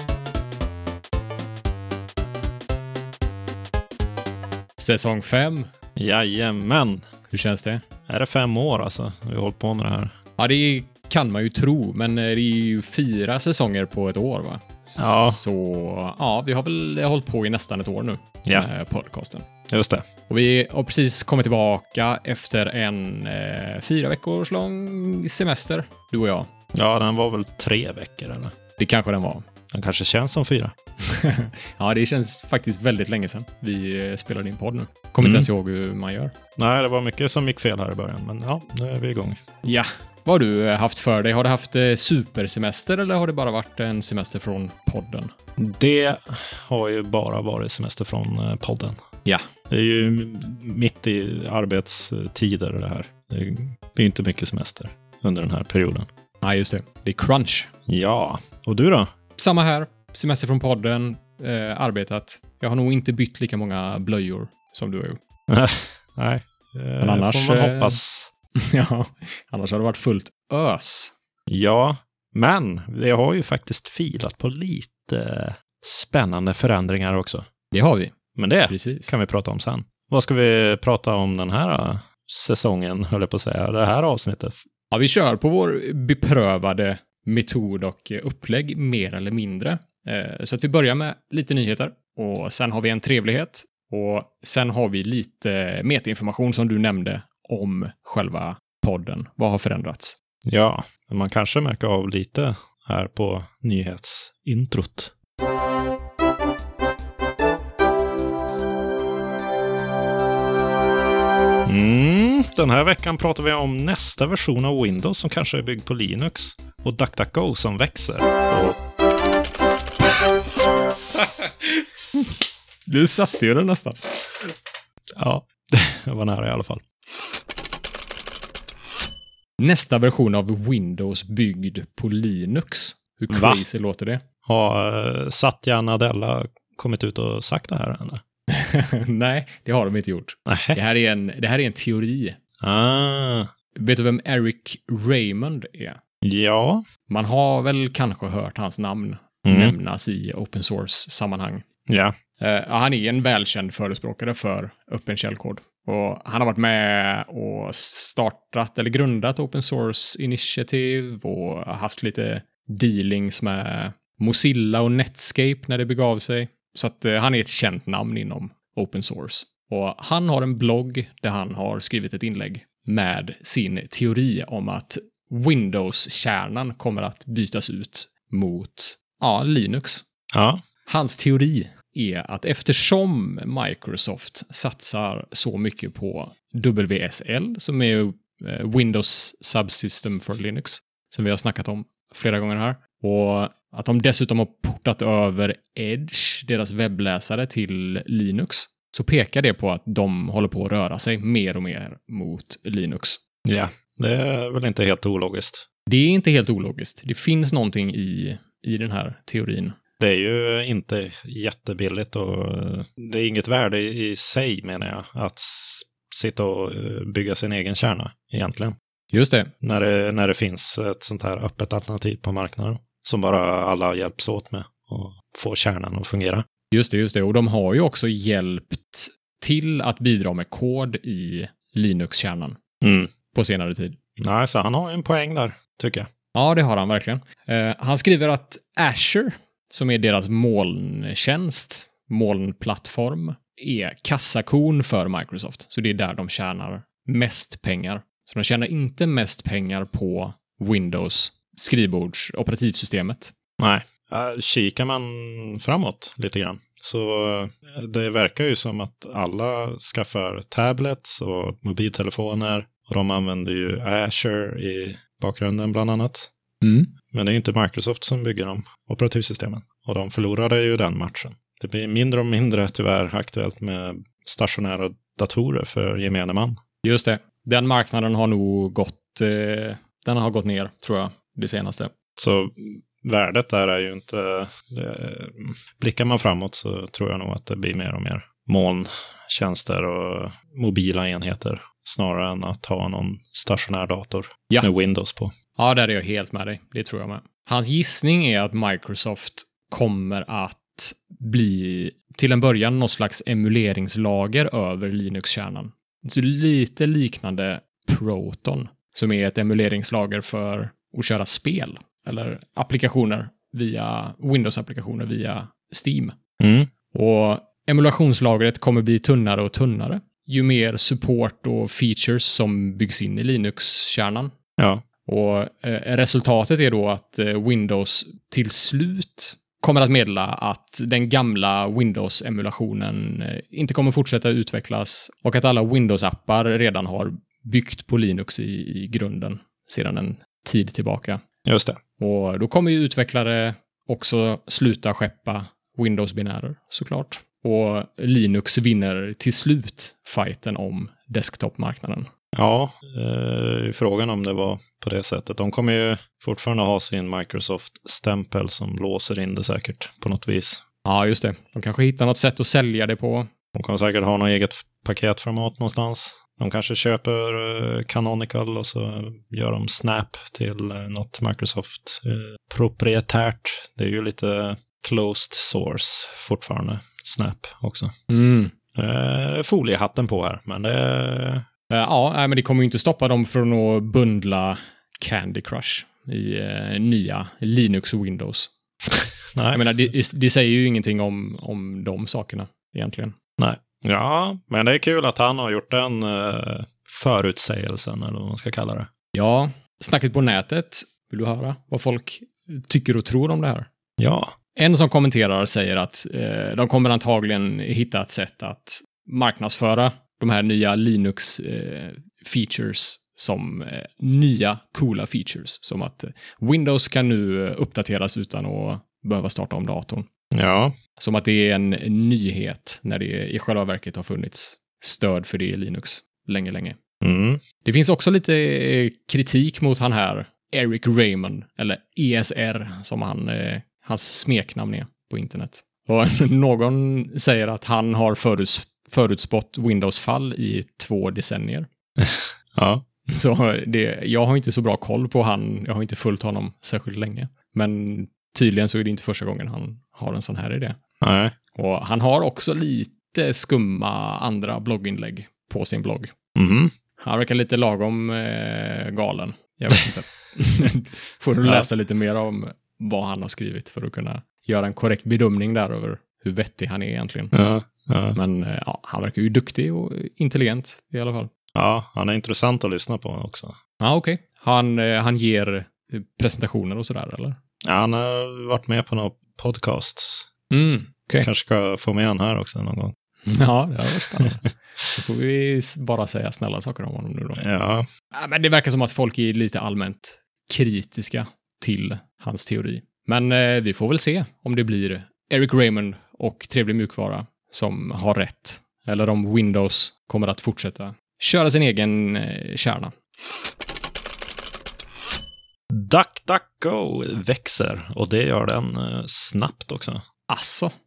Säsong 5, Jajamän. hur känns det? Är det fem år alltså? Vi har hållit på med det här. Ja, det kan man ju tro, men eh, det är ju fyra säsonger på ett år, va? Ja. Så ja, vi har väl hållit på i nästan ett år nu Ja. med podcasten. Just det. Och vi har precis kommit tillbaka efter en eh, fyra veckors lång semester, du och jag. Ja, den var väl tre veckor eller? Det kanske den var. Den kanske känns som fyra. ja, det känns faktiskt väldigt länge sedan vi eh, spelade in podd nu. Kommer inte Mm. ens ihåg hur man gör. Nej, det var mycket som gick fel här i början, men ja, nu är vi igång. Ja, vad har du eh, haft för dig? Har du haft eh, supersemester eller har det bara varit en semester från podden? Det har ju bara varit semester från eh, podden. Ja, Det är ju m- mitt i arbetstider det här. Det är det är ju inte mycket semester under den här perioden. ja just det. Det är crunch. Ja, och du då? Samma här. Semester från podden, eh, arbetat. Jag har nog inte bytt lika många blöjor som du har gjort. Nej, men annars, får man eh, hoppas. ja, annars hade det varit fullt ös. Ja, men vi har ju faktiskt filat på lite spännande förändringar också. Det har vi. Men det Precis. kan vi prata om sen. Vad ska vi prata om den här eh, säsongen, höll jag på att säga, det här avsnittet? Ja, vi kör på vår beprövade metod och eh, upplägg mer eller mindre. Eh, Så att vi börjar med lite nyheter och sen har vi en trevlighet och sen har vi lite metainformation som du nämnde om själva podden. Vad har förändrats? Ja, man kanske märker av lite här på nyhetsintrot. Mm, den här veckan pratar vi om nästa version av Windows som kanske är byggd på Linux och DuckDuckGo som växer. Och, Du satte ju den nästan. ja, det var nära i alla fall. Nästa version av Windows byggd på Linux. Hur Va? crazy låter det? Har eh, Satya Nadella kommit ut och sagt det här? Eller? Nej, det har de inte gjort. Det Nej. här är en, det här är en teori. Ah, Vet du vem Eric Raymond är? ja. Man har väl kanske hört hans namn Mm. nämnas i open source-sammanhang. Ja. Eh, ja, han är en välkänd förespråkare för öppen källkod. Och han har varit med och startat eller grundat open source initiativ och haft lite dealings med Mozilla och Netscape när det begav sig. Så att eh, han är ett känt namn inom open source. Och han har en blogg där han har skrivit ett inlägg med sin teori om att Windows-kärnan kommer att bytas ut mot ja, Linux. ja. Hans teori är att eftersom Microsoft satsar så mycket på WSL, som är ju, eh, Windows Subsystem for Linux, som vi har snackat om flera gånger här, och att de dessutom har portat över Edge, deras webbläsare, till Linux, så pekar det på att de håller på att röra sig mer och mer mot Linux. Ja, det är väl inte helt ologiskt. Det är inte helt ologiskt. Det finns någonting i, i den här teorin. Det är ju inte jättebilligt och eh, det är inget värde i sig menar jag, att s- sitta och eh, bygga sin egen kärna egentligen. Just det. När det, när det finns ett sånt här öppet alternativ på marknaden som bara alla hjälps åt med och få kärnan att fungera. Just det, just det. Och de har ju också hjälpt till att bidra med kod i Linux-kärnan Mm. på senare tid. Nej, så han har ju en poäng där, tycker jag. Ja, det har han verkligen. Eh, han skriver att Azure, som är deras molntjänst, molnplattform, är kassakon för Microsoft. Så det är där de tjänar mest pengar. Så de tjänar inte mest pengar på Windows skrivbords operativsystemet. Nej. Eh, Kikar man framåt lite grann så eh, det verkar ju som att alla skaffar tablets och mobiltelefoner och de använder ju Azure i bakgrunden bland annat. Men det är ju inte Microsoft som bygger de operativsystemen och de förlorade ju den matchen. Det blir mindre och mindre tyvärr aktuellt med stationära datorer för gemene man. Just det. Den marknaden har nog gått, eh, den har gått ner, tror jag, det senaste. Så värdet där är ju inte... Det, blickar man framåt så tror jag nog att det blir mer och mer molntjänster och mobila enheter snarare än att ha någon stationär dator Ja. med Windows på. Ja, där är jag helt med dig. Det tror jag med. Hans gissning är att Microsoft kommer att bli, till en början, någon slags emuleringslager över Linux-kärnan. Så lite liknande Proton, som är ett emuleringslager för att köra spel eller applikationer via Windows-applikationer via Steam. Mm. Och emulationslagret kommer bli tunnare och tunnare ju mer support och features som byggs in i Linux-kärnan. Ja, Och eh, resultatet är då att eh, Windows till slut kommer att meddela att den gamla Windows-emulationen eh, inte kommer fortsätta utvecklas och att alla Windows-appar redan har byggt på Linux i, i grunden sedan en tid tillbaka. just det. Och då kommer ju utvecklare också sluta skeppa Windows-binärer såklart. Och Linux vinner till slut fighten om desktopmarknaden. Ja, eh, frågan om det var på det sättet. De kommer ju fortfarande ha sin Microsoft-stämpel som låser in det säkert på något vis. Ja, just det. De kanske hittar något sätt att sälja det på. De kommer säkert ha något eget paketformat någonstans. De kanske köper eh, Canonical och så gör de Snap till eh, något Microsoft eh, proprietärt. Det är ju lite closed source fortfarande, Snap också. Mm. Eh, foliehatten på här, men det... Eh, Ja, nej, men det kommer ju inte stoppa dem från att bundla Candy Crush i eh, nya Linux och Windows. Nej. Jag menar, det, det säger ju ingenting om, om de sakerna egentligen. Ja, men det är kul att han har gjort den eh, förutsägelsen, eller vad man ska kalla det. Ja, snacket på nätet. Vill du höra vad folk tycker och tror om det här? Ja. En som kommenterar säger att eh, de kommer antagligen hitta ett sätt att marknadsföra de här nya Linux-features som eh, nya coola features. Som att eh, Windows kan nu eh, uppdateras utan att behöva starta om datorn. Ja. Som att det är en nyhet när det i själva verket har funnits stöd för det i Linux länge, länge. Mm. Det finns också lite eh, kritik mot han här, Eric Raymond, eller ESR som han, eh, hans smeknamn är på internet. Och någon säger att han har föruts förutspått Windows fall i två decennier. Ja. Så det, jag har inte så bra koll på han, jag har inte följt honom särskilt länge. Men tydligen så är det inte första gången han har en sån här idé. Nej. Och han har också lite skumma andra blogginlägg på sin blogg. Mhm. Han verkar lite lagom eh, galen. Jag vet inte. Får du Ja. läsa lite mer om vad han har skrivit för att kunna göra en korrekt bedömning där över hur vettig han är egentligen. Ja. Ja. Men eh, ja, han verkar ju duktig och intelligent i alla fall. ja, han är intressant att lyssna på också. Ja, okej. Han, eh, han ger eh, presentationer och sådär, eller? Ja, han har varit med på några podcasts. Mm, okej. Kanske ska få med han här också någon gång. Ja, det var spännande. Då får vi s- bara säga snälla saker om honom nu då. Ja. Ja, men det verkar som att folk är lite allmänt kritiska till hans teori. Men eh, vi får väl se om det blir Eric Raymond och Trevlig mjukvara som har rätt. Eller om Windows kommer att fortsätta köra sin egen eh, kärna. DuckDuckGo växer och det gör den eh, snabbt också. Alltså,